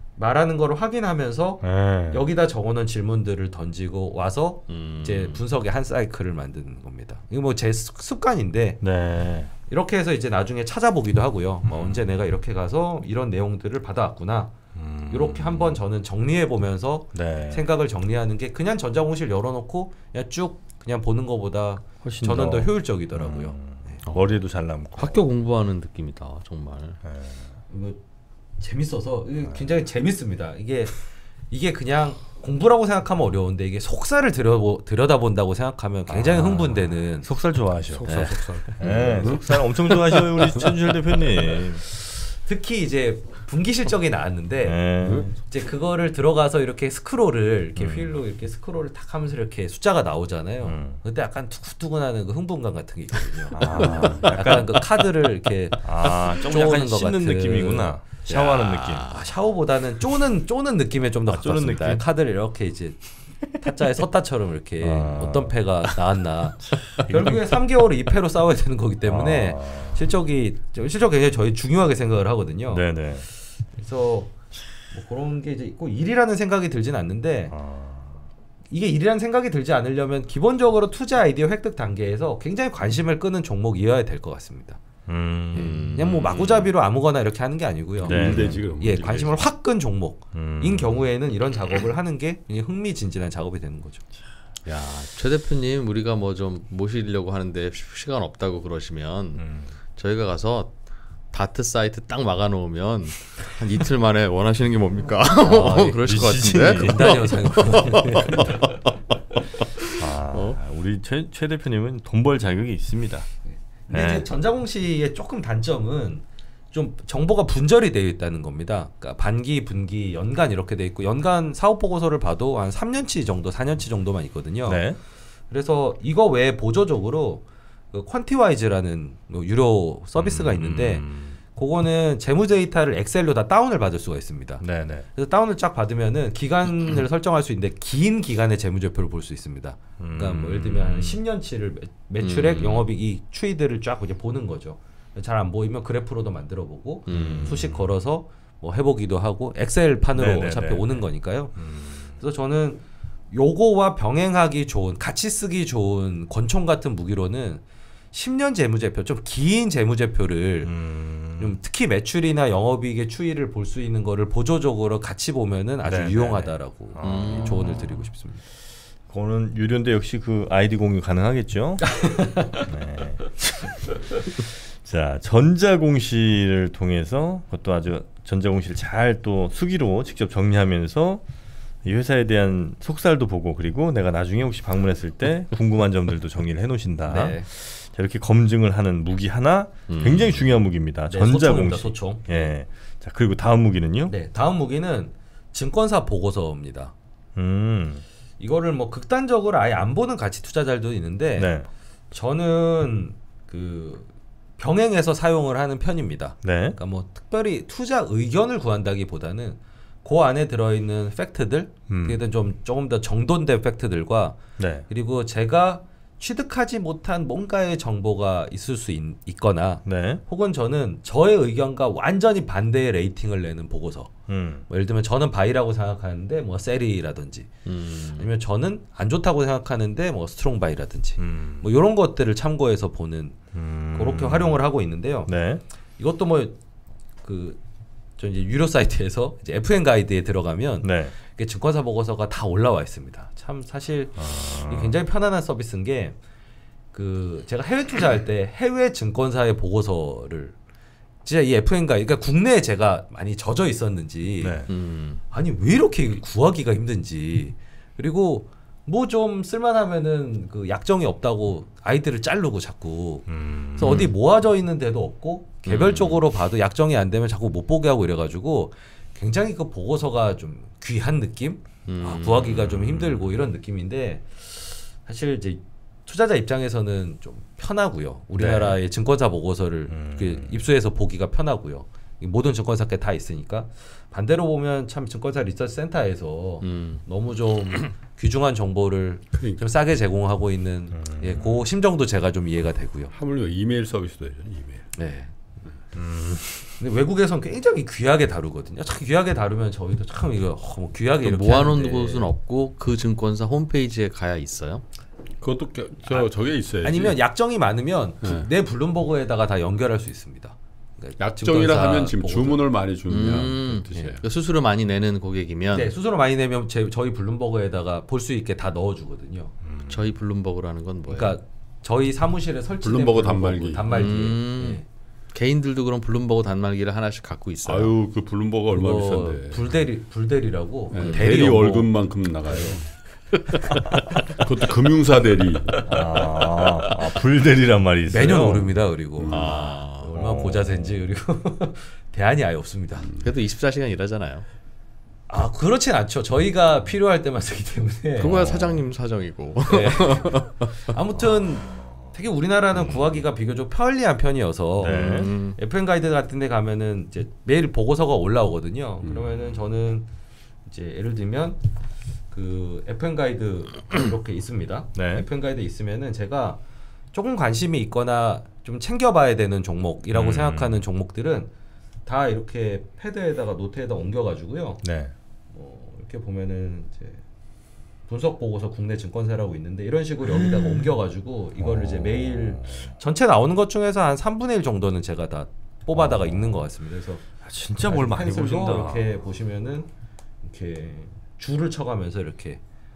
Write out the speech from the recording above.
말하는 거를 확인하면서 네. 여기다 적어놓은 질문들을 던지고 와서 음. 이제 분석의 한 사이클을 만드는 겁니다. 이거 뭐 제 습관인데 네. 이렇게 해서 이제 나중에 찾아보기도 하고요. 뭐 언제 내가 이렇게 가서 이런 내용들을 받아왔구나. 음. 이렇게 한번 저는 정리해 보면서 네. 생각을 정리하는 게 그냥 전자공실 열어놓고 그냥 쭉 그냥 보는 것보다 훨씬 저는 더, 더 효율적이더라고요. 음. 네. 머리에도 잘 남고. 학교 공부하는 느낌이다 정말. 네. 이거 재밌어서 이게 굉장히 재밌습니다. 이게 이게 그냥 공부라고 생각하면 어려운데 이게 속살을 들여보, 들여다본다고 생각하면 굉장히 아. 흥분되는 속살 좋아하셔. 속살, 속살. 네. 속살 엄청 좋아하셔요 우리 최준실 대표님. 특히 이제 분기 실적이 나왔는데 네. 이제 그거를 들어가서 이렇게 스크롤을 이렇게 음. 휠로 이렇게 스크롤을 탁 하면서 이렇게 숫자가 나오잖아요. 음. 그때 약간 두근두근하는 그 흥분감 같은 게 있거든요. 아, 약간 그 카드를 이렇게 아, 좀 약간 씹는 같은. 느낌이구나. 샤워하는 야, 느낌. 아, 샤워보다는 쪼는 쪼는 느낌에 좀더 아, 쪼는 가깝습니다. 느낌? 카드를 이렇게 이제 타짜에 섰다처럼 이렇게 아. 어떤 패가 나왔나. 결국에 3개월을 2패로 싸워야 되는 거기 때문에 아. 실적이 실적 굉장히 저희 중요하게 생각을 하거든요. 네네. 그래서 뭐 그런 게 이제 있고 일이라는 생각이 들진 않는데 아. 이게 일이라는 생각이 들지 않으려면 기본적으로 투자 아이디어 획득 단계에서 굉장히 관심을 끄는 종목이어야 될 것 같습니다. 음. 그냥 뭐 마구잡이로 아무거나 이렇게 하는 게 아니고요. 네. 그럼. 예, 관심을 확 끈 종목인 음. 경우에는 이런 작업을 하는 게 굉장히 흥미진진한 작업이 되는 거죠. 야, 최 대표님 우리가 뭐 좀 모시려고 하는데 시- 시간 없다고 그러시면 음. 저희가 가서 다트 사이트 딱 막아 놓으면 한 이틀 만에 원하시는 게 뭡니까? 아, 그러실 것. 같은데. 영상. 아, 어? 우리 최, 최 대표님은 돈 벌 자격이 있습니다. 근데 네. 이제 전자공시의 조금 단점은 좀 정보가 분절이 되어 있다는 겁니다. 그러니까 반기, 분기, 연간 이렇게 돼 있고 연간 사업 보고서를 봐도 한 3년치 정도, 4년치 정도만 있거든요. 네. 그래서 이거 외에 보조적으로 그 퀀티와이즈라는 뭐 유료 서비스가 있는데 음. 그거는 재무 데이터를 엑셀로 다 다운을 받을 수가 있습니다. 네네. 그래서 다운을 쫙 받으면은 기간을 설정할 수 있는데 긴 기간의 재무제표를 볼 수 있습니다. 그러니까 뭐 예를 들면 한 10년치를 매, 매출액, 음. 영업이익 추이들을 쫙 이제 보는 거죠. 잘 안 보이면 그래프로도 만들어 보고 음. 수식 걸어서 뭐 해보기도 하고 엑셀 판으로 네네네. 어차피 오는 거니까요. 음. 그래서 저는 요거와 병행하기 좋은 같이 쓰기 좋은 권총 같은 무기로는 10년 재무제표 좀 긴 재무제표를 음. 좀 특히 매출이나 영업이익의 추이를 볼 수 있는 거를 보조적으로 같이 보면은 아주 네네네. 유용하다라고 아. 조언을 드리고 싶습니다. 그거는 유료인데 역시 그 아이디 공유 가능하겠죠? 네. 자, 전자공시를 통해서 그것도 아주 전자공시를 잘 또 수기로 직접 정리하면서 이 회사에 대한 속살도 보고 그리고 내가 나중에 혹시 방문했을 때 궁금한 점들도 정리를 해놓으신다. 네. 자, 이렇게 검증을 하는 무기 하나 음. 굉장히 중요한 무기입니다. 네, 전자공시. 소총. 예. 자 그리고 다음 무기는요? 네, 다음 무기는 증권사 보고서입니다. 음. 이거를 뭐 극단적으로 아예 안 보는 가치 투자자들도 있는데 네. 저는 그 병행해서 사용을 하는 편입니다. 네. 그러니까 뭐 특별히 투자 의견을 구한다기보다는 그 안에 들어있는 팩트들, 음. 그게든 좀 조금 더 정돈된 팩트들과 네. 그리고 제가 취득하지 못한 뭔가의 정보가 있을 수 있, 있거나 네. 혹은 저는 저의 의견과 완전히 반대의 레이팅을 내는 보고서. 음. 뭐 예를 들면 저는 바이라고 생각하는데 뭐 셀이라든지 음. 아니면 저는 안 좋다고 생각하는데 뭐 스트롱 바이라든지 음. 뭐 이런 것들을 참고해서 보는 음. 그렇게 활용을 하고 있는데요. 네. 이것도 뭐그 저 이제 유료 사이트에서 이제 FN 가이드에 들어가면 네. 증권사 보고서가 다 올라와 있습니다. 참 사실 아. 굉장히 편안한 서비스인 게 그 제가 해외 투자할 때 해외 증권사의 보고서를 진짜 이 FN 가이드 그러니까 국내에 제가 많이 젖어 있었는지 네. 음. 아니 왜 이렇게 구하기가 힘든지 그리고 뭐 좀 쓸만하면은 그 약정이 없다고 아이들을 자르고 자꾸 음. 그래서 어디 모아져 있는 데도 없고 개별적으로 봐도 약정이 안 되면 자꾸 못 보게 하고 이래가지고 굉장히 그 보고서가 좀 귀한 느낌, 음. 아, 구하기가 좀 힘들고 이런 느낌인데 사실 이제 투자자 입장에서는 좀 편하고요. 우리나라의 증권사 보고서를 네. 음. 그 입수해서 보기가 편하고요. 이 모든 증권사께 다 있으니까 반대로 보면 참 증권사 리서치 센터에서 음. 너무 좀 귀중한 정보를 그러니까. 좀 싸게 제공하고 있는 음. 예, 그 심정도 제가 좀 이해가 되고요. 하물며 이메일 서비스도 해줘 이메일. 네. 근데 외국에선 굉장히 귀하게 다루거든요. 참 귀하게 다루면 저희도 참 이거 어, 뭐 귀하게 모아놓은 하는데. 곳은 없고 그 증권사 홈페이지에 가야 있어요. 그것도 겨- 저 저게 있어야지. 아니면 약정이 많으면 네. 내 블룸버그에다가 다 연결할 수 있습니다. 그러니까 약정이라 하면 지금 보고서. 주문을 많이 주느냐 음. 그런 뜻이에요. 그러니까 수수료 많이 내는 고객이면 네, 수수료 많이 내면 제, 저희 블룸버그에다가 볼 수 있게 다 넣어주거든요. 저희 블룸버그라는 건 뭐예요? 그러니까 저희 사무실에 설치된 블룸버그 단말기. 단말기. 음. 예. 개인들도 그럼 블룸버그 단말기를 하나씩 갖고 있어요. 아유 그 블룸버그 얼마 그거 비싼데. 불대리 불대리라고 네, 대리, 대리 업무. 월급만큼 나가요. 그것도 금융사 대리. 아, 아, 불대리란 말이 있어요. 매년 오릅니다. 그리고 아. 얼마나 고자세인지 그리고 대안이 아예 없습니다. 그래도 24시간 일하잖아요. 아 그렇진 않죠. 저희가 필요할 때만 쓰기 때문에. 그거야 사장님 사정이고. 네. 아무튼 되게 우리나라는 구하기가 비교적 편리한 편이어서 네. 음. FM 가이드 같은 데 가면은 이제 매일 보고서가 올라오거든요. 그러면은 저는 이제 예를 들면 그 FM 가이드 이렇게 있습니다. 네. FM 가이드 있으면은 제가 조금 관심이 있거나 좀 챙겨봐야 되는 종목이라고 음. 생각하는 종목들은 다 이렇게 패드에다가 노트에다 옮겨가지고요. 네. 뭐 이렇게 보면은 이제 분석 보고서 국내 증권사라고 있는데 이런 식으로 여기다가 옮겨가지고 이거를 이제 매일 전체 나오는 것 중에서 한 3분의 1 정도는 제가 다 뽑아다가 읽는 것 같습니다. 그래서 아, 진짜 뭘 많이 보신다. 이렇게 보시면은 이렇게 줄을 쳐가면서 이렇게